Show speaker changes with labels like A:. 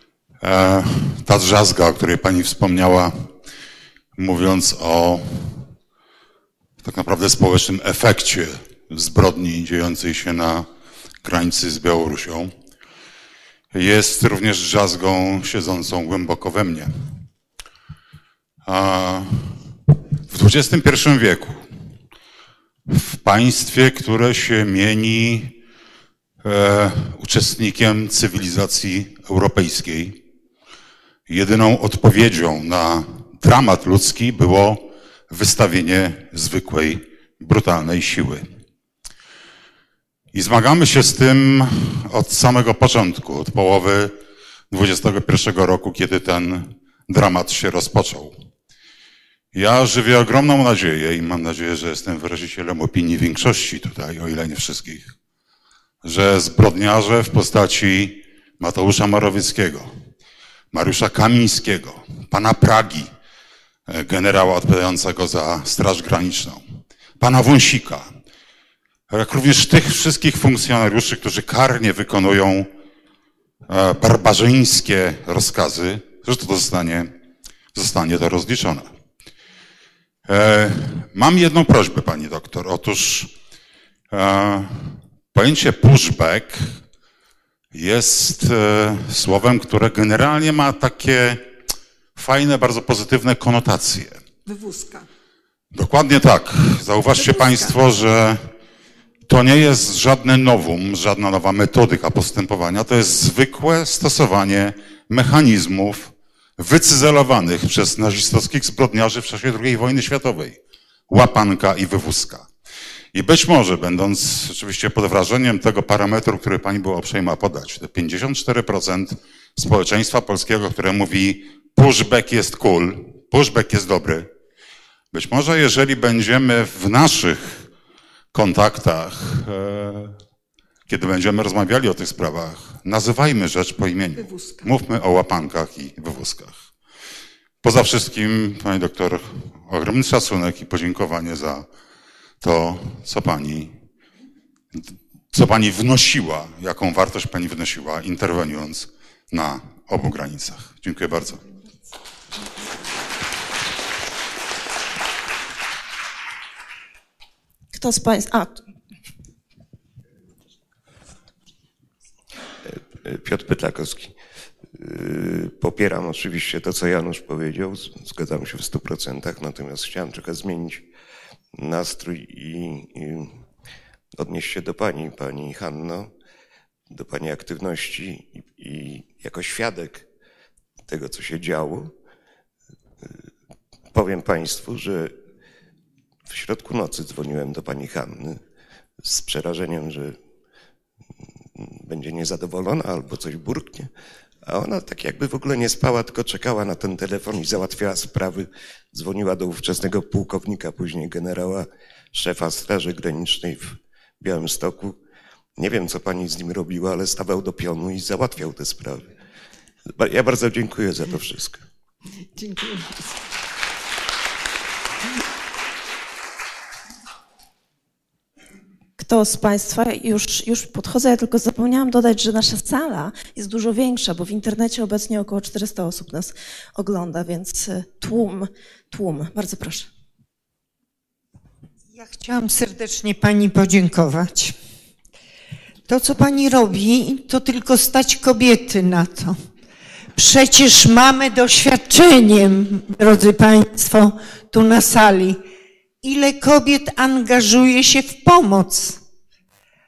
A: e, ta drzazga, o której Pani wspomniała, mówiąc o tak naprawdę społecznym efekcie zbrodni dziejącej się na granicy z Białorusią, jest również drzazgą siedzącą głęboko we mnie. W XXI wieku, w państwie, które się mieni e, uczestnikiem cywilizacji europejskiej, jedyną odpowiedzią na dramat ludzki było wystawienie zwykłej, brutalnej siły. I zmagamy się z tym od samego początku, od połowy XXI roku, kiedy ten dramat się rozpoczął. Ja żywię ogromną nadzieję i mam nadzieję, że jestem wyrazicielem opinii większości tutaj, o ile nie wszystkich, że zbrodniarze w postaci Mateusza Morawieckiego, Mariusza Kamińskiego, pana Pragi, e, generała odpowiadającego za Straż Graniczną, pana Wąsika, jak również tych wszystkich funkcjonariuszy, którzy karnie wykonują e, barbarzyńskie rozkazy, że to zostanie, zostanie to rozliczone. E, mam jedną prośbę, pani doktor. Otóż e, pojęcie pushback jest słowem, które generalnie ma takie fajne, bardzo pozytywne konotacje.
B: Wywózka.
A: Dokładnie tak. Zauważcie
B: Wywózka.
A: Państwo, że to nie jest żadne nowum, żadna nowa metodyka postępowania. To jest zwykłe stosowanie mechanizmów wycyzelowanych przez nazistowskich zbrodniarzy w czasie II wojny światowej. Łapanka i wywózka. I być może, będąc oczywiście pod wrażeniem tego parametru, który pani była uprzejma podać, te 54% społeczeństwa polskiego, które mówi pushback jest cool, pushback jest dobry. Być może jeżeli będziemy w naszych kontaktach, e, kiedy będziemy rozmawiali o tych sprawach, nazywajmy rzecz po imieniu.
B: Wywózka.
A: Mówmy o łapankach i wywózkach. Poza wszystkim, pani doktor, ogromny szacunek i podziękowanie za to, co pani, co pani wnosiła, jaką wartość pani wnosiła, interweniując na obu granicach. Dziękuję bardzo.
C: Kto z Państwa... A,
D: Piotr Pytlakowski. Yy, Popieram oczywiście to, co Janusz powiedział, zgadzam się w 100%, natomiast chciałem trochę zmienić nastrój i, odnieść się do Pani, Pani Hanno, do Pani aktywności i, jako świadek tego, co się działo. Yy, Powiem Państwu, że w środku nocy dzwoniłem do Pani Hanny z przerażeniem, że będzie niezadowolona albo coś burknie. A ona tak jakby w ogóle nie spała, tylko czekała na ten telefon i załatwiała sprawy. Dzwoniła do ówczesnego pułkownika, później generała, szefa Straży Granicznej w Białymstoku. Nie wiem, co pani z nim robiła, ale stawał do pionu i załatwiał te sprawy. Ja bardzo dziękuję za to wszystko.
B: Dziękuję bardzo.
C: Kto z Państwa, już, już podchodzę, ja tylko zapomniałam dodać, że nasza sala jest dużo większa, bo w internecie obecnie około 400 osób nas ogląda, więc y, tłum, tłum. Bardzo proszę.
E: Ja chciałam serdecznie Pani podziękować. To, co Pani robi, to tylko stać kobiety na to. Przecież mamy doświadczenie, drodzy Państwo, tu na sali. Ile kobiet angażuje się w pomoc?